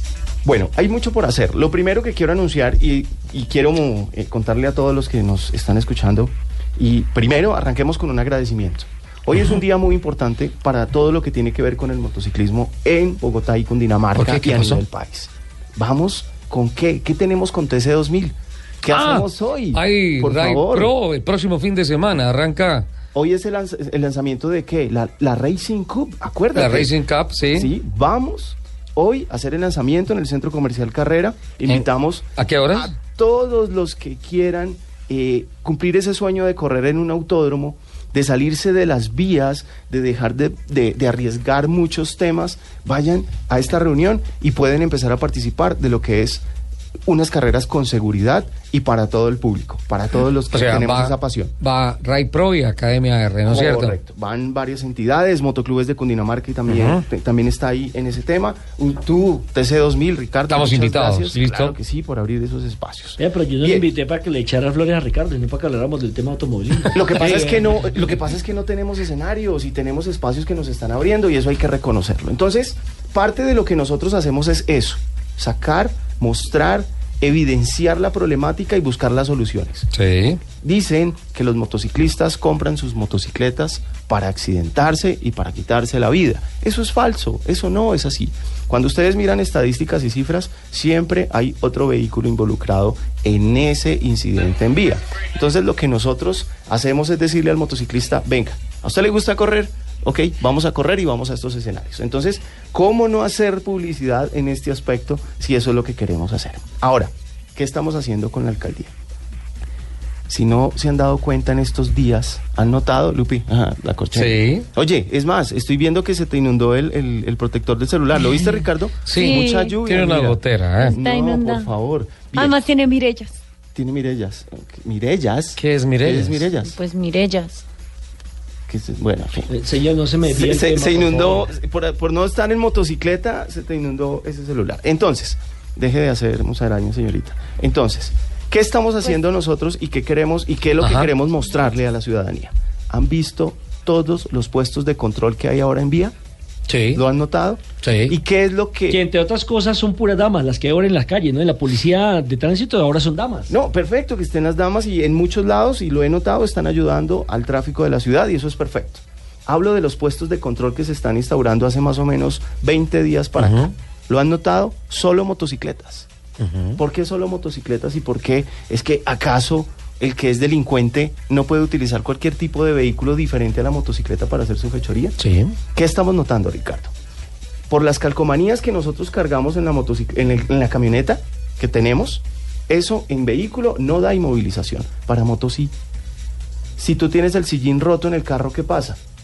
Bueno, hay mucho por hacer. Lo primero que quiero anunciar y, y quiero mm, eh, contarle a todos los que nos están escuchando, y primero arranquemos con un agradecimiento. Hoy es un día muy importante para todo lo que tiene que ver con el motociclismo en Bogotá y Cundinamarca ¿Por qué? ¿Qué y a pasó? nivel país. Vamos con qué? ¿Qué tenemos con TC2000? ¿Qué Ah, hacemos hoy? Hay por Ride favor. Pro el próximo fin de semana. Arranca Hoy es el, lanz- el lanzamiento de qué? La, la Racing Cup, acuérdate. la Racing Cup, sí. Sí, vamos hoy a hacer el lanzamiento en el Centro Comercial Carrera. Invitamos ¿A qué horas? a todos los que quieran eh, cumplir ese sueño de correr en un autódromo, de salirse de las vías, de dejar de, de- de arriesgar muchos temas, vayan a esta reunión y pueden empezar a participar de lo que es unas carreras con seguridad y para todo el público, para todos los que O sea, tenemos va, esa pasión. Oh, va Ride Pro y Academia R, ¿no es cierto? Correcto. Van varias entidades, motoclubes de Cundinamarca y también, te- también está ahí en ese tema. Un- Tú, TC2000, Ricardo. Estamos muchas invitados, gracias. ¿listo? Claro que sí, por abrir esos espacios. Eh, pero yo no lo Bien. invité para que le echara flores a Ricardo, sino para que habláramos del tema automovilismo. Lo que pasa es que no, lo que pasa es que no tenemos escenarios y tenemos espacios que nos están abriendo y eso hay que reconocerlo. Entonces, parte de lo que nosotros hacemos es eso, sacar, mostrar, evidenciar la problemática y buscar las soluciones. Sí. Dicen que los motociclistas compran sus motocicletas para accidentarse y para quitarse la vida. Eso es falso, eso no es así. Cuando ustedes miran estadísticas y cifras, siempre hay otro vehículo involucrado en ese incidente en vía. Entonces lo que nosotros hacemos es decirle al motociclista, venga, ¿a usted le gusta correr? Ok, vamos a correr y vamos a estos escenarios. Entonces, ¿cómo no hacer publicidad en este aspecto si eso es lo que queremos hacer? Ahora, ¿qué estamos haciendo con la alcaldía? Si no se han dado cuenta en estos días, ¿han notado, Lupi? Ajá, la corchea. Sí. Oye, es más, estoy viendo que se te inundó el, el- el protector del celular. ¿Lo viste, Ricardo? Sí. Mucha lluvia. Tiene una mira. gotera, ¿eh? Está No, inundado. por favor. Bien. Además tiene Mirellas. Tiene Mirellas. Ok, Mirellas. ¿Qué es Mirellas? ¿Qué es Mirellas? Pues Mirellas. ¿Qué es- Bueno, en fin. Eh, Señor, no se me desvíe se, el se- tema, se por inundó, favor. por, por no estar en motocicleta, se te inundó ese celular. Entonces, deje de hacer musaraña, señorita. Entonces, ¿qué estamos haciendo nosotros y qué queremos y qué es lo que Ajá. queremos mostrarle a la ciudadanía? ¿Han visto todos los puestos de control que hay ahora en vía? Sí. ¿Lo han notado? Sí. ¿Y qué es lo que...? Que entre otras cosas son puras damas las que hay ahora en las calles, ¿no? En la policía de tránsito ahora son damas. No, perfecto, que estén las damas y en muchos lados, y lo he notado, están ayudando al tráfico de la ciudad y eso es perfecto. Hablo de los puestos de control que se están instaurando hace más o menos 20 días para acá. ¿Lo han notado? Solo motocicletas. ¿Por qué solo motocicletas y por qué? Es que acaso el que es delincuente no puede utilizar cualquier tipo de vehículo diferente a la motocicleta para hacer su fechoría. Sí. ¿Qué estamos notando, Ricardo? Por las calcomanías que nosotros cargamos en la, motocic- en el- en la camioneta que tenemos, eso en vehículo no da inmovilización. Para moto sí. Si tú tienes el sillín roto en el carro, ¿qué pasa?